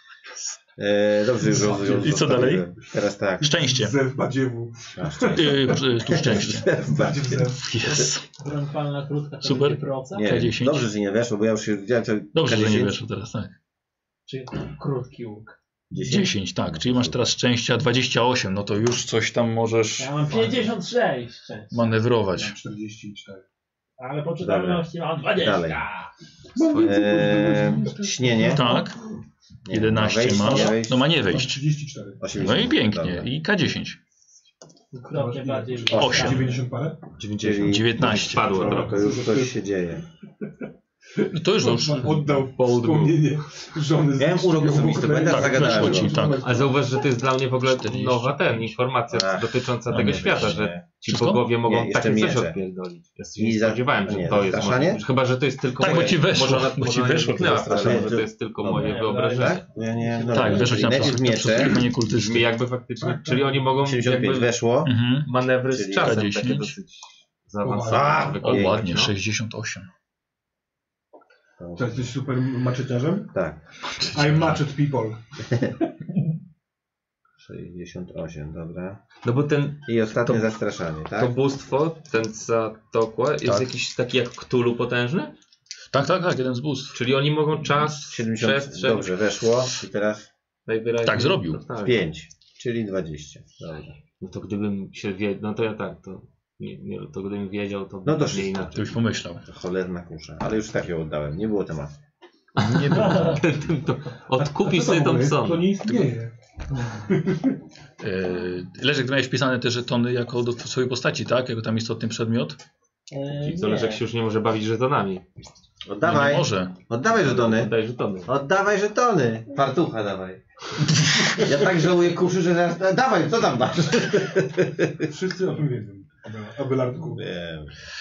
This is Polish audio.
E, dobrze, już rozumiem. I co dalej? Teraz tak. Szczęście. Zew badziewu. A, szczęście. Y, y, tu szczęście. Badziew zew. Jest. Broń palna krótka to Super. będzie proca? Nie, K10. dobrze, że nie weszło, bo ja już się widziałem, że Dobrze, że nie K10. weszło teraz, tak. Czy krótki łuk? 10. 10, tak. Czyli masz teraz szczęścia 28, no to już coś tam możesz Ja mam 56 szczęścia. manewrować. Mam 44. Ale po czytelności mam 20. Dalej. Mam więcej Eee, punktów, niż śnienie. Tak, Nie, 11 wejść, masz. nie wejść. No ma nie Mam wejść. 34. 80. No i pięknie. Dobra. I K10. Dwukrotnie bardziej. Osiem. 90 parę? 90. 19. Padło Dobra. trochę. To już coś się dzieje. No to już dobrze. Oddał Południu. wspomnienie żony. Miałem urok zniszczył osobisty, ją. pamiętasz, Tak, zagadałem weszło ci, go. tak. Ale zauważ, że to jest dla mnie w ogóle 40. nowa ten, informacja Ach, dotycząca no tego nie świata, Wiesz, że nie. ci Wszystko? bogowie mogą Nie, takie jeszcze coś miecze. odpierdolić. Ja się I nie za- spodziewałem, nie, że to jest zastraszanie? moje. Chyba, że to jest tylko Tak, bo moje. ci weszło, Może ona, bo ci może ona weszło nie dotknęła, zastraszanie. może to jest tylko Dobra, moje nie, wyobrażenie. dobra, Tak? Ja nie, dobra. Tak, weszło ci na Najpierw przykład. miecze. Panie Brzmi kultysty. jakby faktycznie, czyli oni mogą 75 jakby weszło. Mhm. manewry z Czyli czasem takie 10. dosyć A, zaawansowane. O, wykonywać, ładnie, no. 68. Mm. To jesteś super maczeciarzem? Tak. I'm matched people. 68, dobra. No bo ten I ostatnie To- zastraszanie, To tak? bóstwo, ten Zatokła, jest Tak. jakiś taki jak Ktulu potężny? Tak, tak, tak, jeden z bóstw. Czyli oni mogą czas, 70. przestrzeń, Dobrze, weszło. I teraz najwyraźniej. Tak, zrobił. No tak. 5, czyli 20. Dobrze. No to gdybym się wiedział, no to ja tak, to, nie, nie, to gdybym wiedział, to No to nie wszystko. To inaczej. już pomyślał. To cholerna kusza. Ale już tak ją oddałem, nie było tematu. Nie było. Ten, ten, to, A odkupisz co to sobie w ogóle jest? To Thompson. nie istnieje. Yy, Leszek, ty miałeś pisane te żetony jako do swojej postaci, tak? Jako tam istotny przedmiot? Eee, Czyli No co, Leszek się już nie może bawić żetonami. No Oddawaj, nie może. oddawaj żetony. Daj żetony. Oddawaj żetony. Fartucha dawaj. Ja tak żałuję kuszy, że zaraz... Dawaj, co tam masz? Wszyscy o tym wiedzą. Abelardku. Wiem.